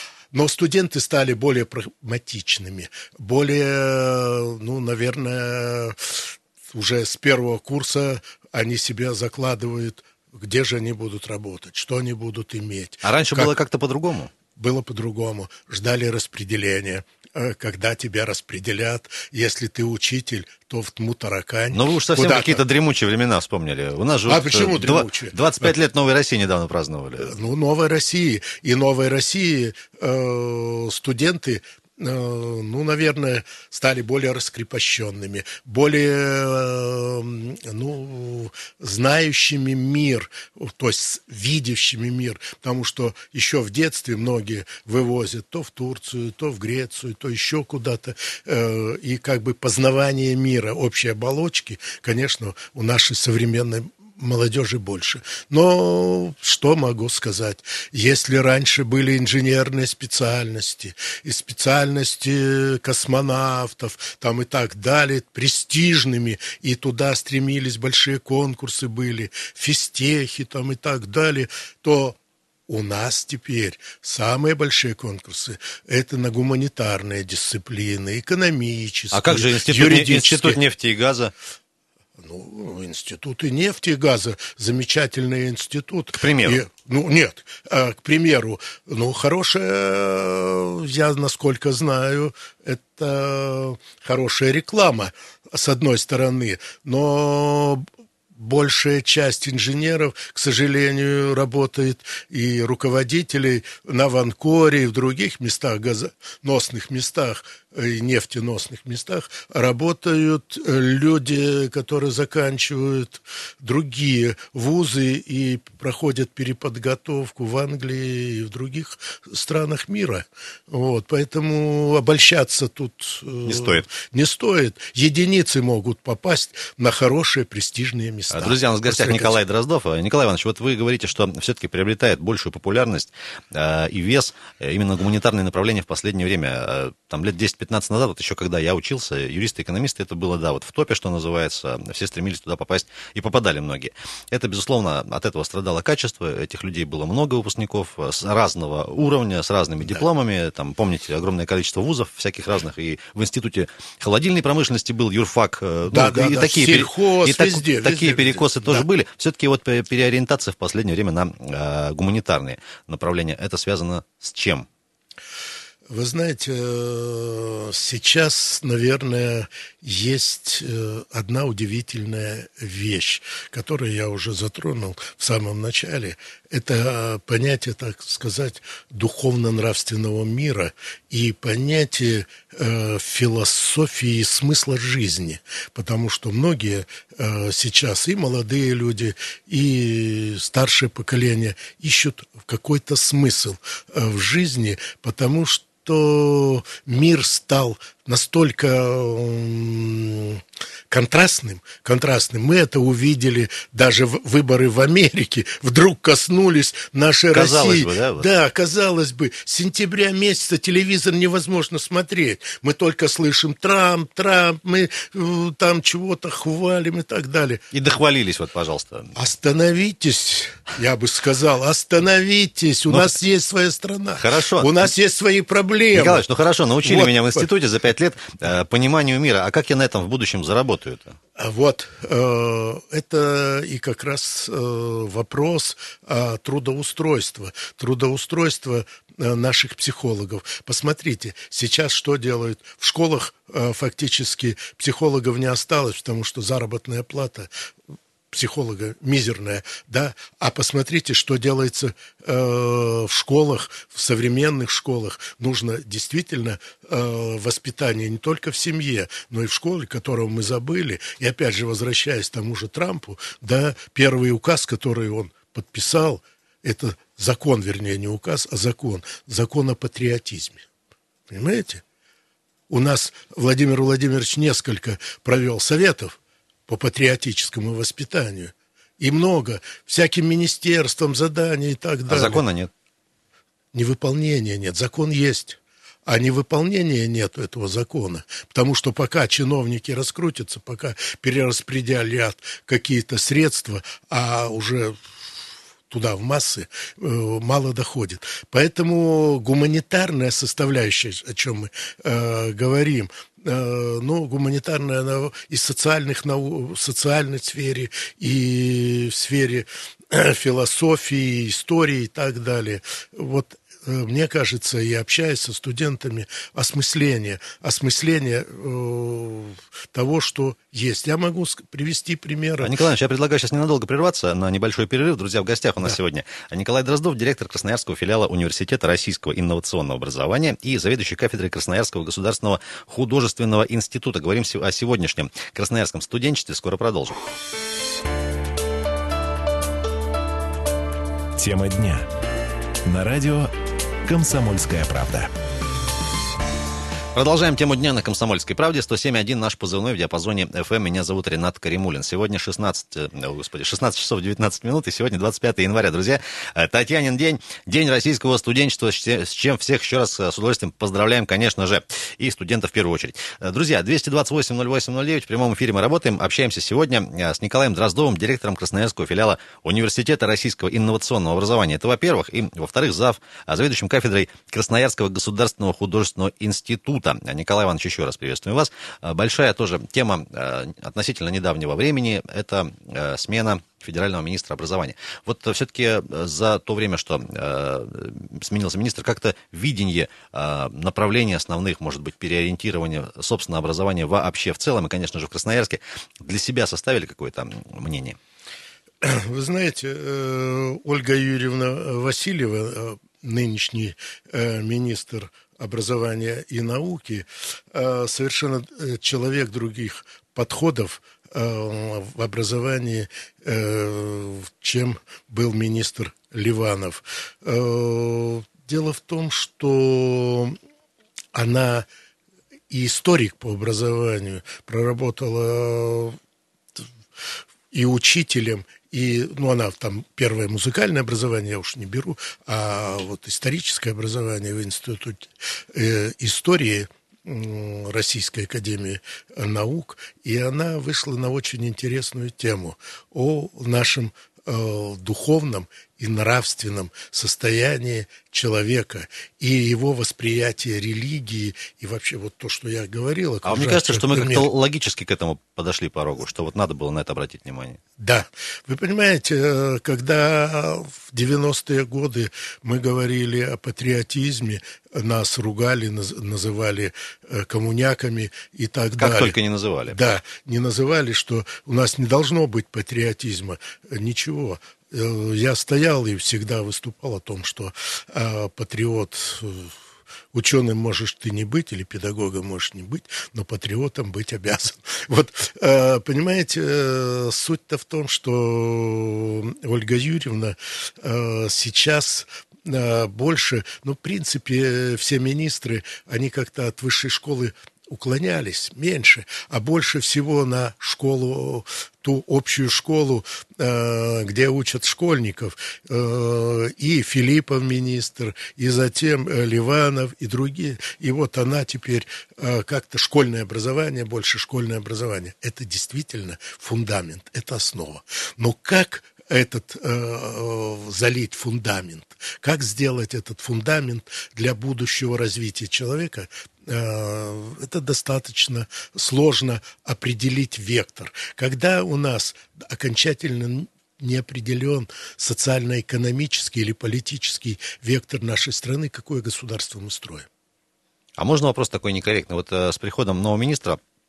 Но студенты стали более прагматичными, более, ну, наверное, уже с первого курса они себя закладывают, где же они будут работать, что они будут иметь. А раньше как... было как-то по-другому? Было по-другому. Ждали распределения. Э, когда тебя распределят. Если ты учитель, то в тму таракань. Но вы уж совсем какие-то дремучие времена вспомнили. У нас же а вот почему дремучие? 25 лет Новой России недавно праздновали. Ну, Новой России. И Новой России э, студенты Э, ну, наверное, стали более раскрепощенными, более, э, ну, знающими мир, то есть видящими мир, потому что еще в детстве многие вывозят то в Турцию, то в Грецию, то еще куда-то, э, и как бы познавание мира, общей оболочки, конечно, у нашей современной молодежи больше. Но что могу сказать? Если раньше были инженерные специальности и специальности космонавтов там и так далее, престижными, и туда стремились большие конкурсы были, физтехи там и так далее, то у нас теперь самые большие конкурсы – это на гуманитарные дисциплины, экономические, А как же институт, институт нефти и газа? Ну, институты нефти и газа, замечательный институт. К примеру? И, ну, нет, а, к примеру, ну, хорошая, я насколько знаю, это хорошая реклама, с одной стороны, но большая часть инженеров, к сожалению, работает и руководителей на Ванкоре и в других местах, газоносных местах, и нефтеносных местах работают люди, которые заканчивают другие вузы и проходят переподготовку в Англии и в других странах мира. Вот, поэтому обольщаться тут э, не стоит. Не стоит. Единицы могут попасть на хорошие престижные места. Друзья, у нас в гостях Николай Дроздов. Николай Иванович, вот вы говорите, что все-таки приобретает большую популярность э, и вес э, именно гуманитарные направления в последнее время. Э, там лет 10 15 назад, вот еще когда я учился, юристы-экономисты, это было, да, вот в топе, что называется, все стремились туда попасть, и попадали многие. Это, безусловно, от этого страдало качество, этих людей было много выпускников с разного уровня, с разными дипломами, да. там, помните, огромное количество вузов всяких разных, и в институте холодильной промышленности был юрфак, э, да, ну, да, и да, такие, сельхоз, и везде, так, такие перекосы да. тоже были. Все-таки вот переориентация в последнее время на э, гуманитарные направления, это связано с чем? Вы знаете, э, сейчас, наверное, есть э, одна удивительная вещь, которую я уже затронул в самом начале. Это понятие, так сказать, духовно-нравственного мира и понятие э, философии и смысла жизни. Потому что многие сейчас, и молодые люди, и старшее поколение, ищут какой-то смысл в жизни, потому что что мир стал настолько контрастным, контрастным. Мы это увидели даже в выборы в Америке. Вдруг коснулись нашей казалось России. Бы, да, вот. да, казалось бы, с сентября месяца телевизор невозможно смотреть. Мы только слышим Трамп, Трамп, мы э, там чего-то хвалим и так далее. И дохвалились, вот, пожалуйста. Остановитесь, я бы сказал, остановитесь. У ну, нас есть своя страна. Хорошо. У нас есть свои проблемы. Николаевич, ну хорошо, научили вот. меня в институте за пять лет э, пониманию мира. А как я на этом в будущем заработаю? работают? А вот, э, это и как раз э, вопрос э, трудоустройства. Трудоустройства э, наших психологов. Посмотрите, сейчас что делают? В школах э, фактически психологов не осталось, потому что заработная плата психолога мизерная, да, а посмотрите, что делается э, в школах, в современных школах. Нужно действительно э, воспитание не только в семье, но и в школе, которого мы забыли. И опять же, возвращаясь к тому же Трампу, да, первый указ, который он подписал, это закон, вернее, не указ, а закон, закон о патриотизме. Понимаете? У нас Владимир Владимирович несколько провел советов по патриотическому воспитанию. И много, всяким министерствам, заданий и так а далее. А закона нет? Невыполнения нет, закон есть. А невыполнения нет этого закона. Потому что пока чиновники раскрутятся, пока перераспределят какие-то средства, а уже туда в массы э, мало доходит. Поэтому гуманитарная составляющая, о чем мы э, говорим, ну, гуманитарная и социальных наук, в социальной сфере, и в сфере э, философии, истории и так далее. Вот Э, мне кажется, и общаясь со студентами, осмысление, осмысление э, того, что есть. Я могу привести примеры. А, Николай я предлагаю сейчас ненадолго прерваться на небольшой перерыв. Друзья, в гостях у нас да. сегодня Николай Дроздов, директор Красноярского филиала Университета российского инновационного образования и заведующий кафедрой Красноярского государственного художественного института. Говорим о сегодняшнем красноярском студенчестве. Скоро продолжим. Тема дня. На радио «Комсомольская правда». Продолжаем тему дня на «Комсомольской правде». 107.1 наш позывной в диапазоне FM. Меня зовут Ренат Каримулин. Сегодня 16, э, о, господи, 16 часов 19 минут, и сегодня 25 января. Друзья, э, Татьянин день, день российского студенчества, с чем всех еще раз э, с удовольствием поздравляем, конечно же, и студентов в первую очередь. Друзья, 228-08-09, в прямом эфире мы работаем, общаемся сегодня с Николаем Дроздовым, директором Красноярского филиала Университета российского инновационного образования. Это, во-первых, и, во-вторых, зав, заведующим кафедрой Красноярского государственного художественного института института. Николай Иванович, еще раз приветствую вас. Э, большая тоже тема э, относительно недавнего времени – это э, смена федерального министра образования. Вот все-таки за то время, что э, сменился министр, как-то видение э, направлений основных, может быть, переориентирование собственного образования вообще в целом, и, конечно же, в Красноярске, для себя составили какое-то мнение? Вы знаете, Ольга Юрьевна Васильева, нынешний министр образования и науки, э, совершенно э, человек других подходов э, в образовании, чем был министр Ливанов. Дело в том, что она и историк по образованию, проработала и учителем, и, ну, она там первое музыкальное образование, я уж не беру, а вот историческое образование в Институте э, истории Российской Академии Наук, и она вышла на очень интересную тему о нашем э, духовном и нравственном состоянии человека и его восприятие религии и вообще вот то, что я говорил. А мне кажется, что мы как-то логически к этому подошли порогу, что вот надо было на это обратить внимание. Да. Вы понимаете, э, когда в 90-е годы мы говорили о патриотизме, нас ругали, называли э, коммуняками и так как далее. Как только не называли. Да, не называли, что у нас не должно быть патриотизма. Ничего. Э, я стоял и всегда выступал о том, что э, патриот э, ученым можешь ты не быть, или педагогом можешь не быть, но патриотом быть обязан. Вот, понимаете, суть-то в том, что Ольга Юрьевна сейчас больше, ну, в принципе, все министры, они как-то от высшей школы уклонялись меньше, а больше всего на школу ту общую школу, э, где учат школьников, э, и Филиппов министр, и затем э, Ливанов, и другие. И вот она теперь как-то школьное образование, больше школьное образование. Это действительно фундамент, это основа. Но как этот э, залить фундамент, как сделать этот фундамент для будущего развития человека, это достаточно сложно определить вектор. Когда у нас окончательно не определен социально-экономический или политический вектор нашей страны, какое государство мы строим. А можно вопрос такой некорректный? Вот э, с приходом нового министра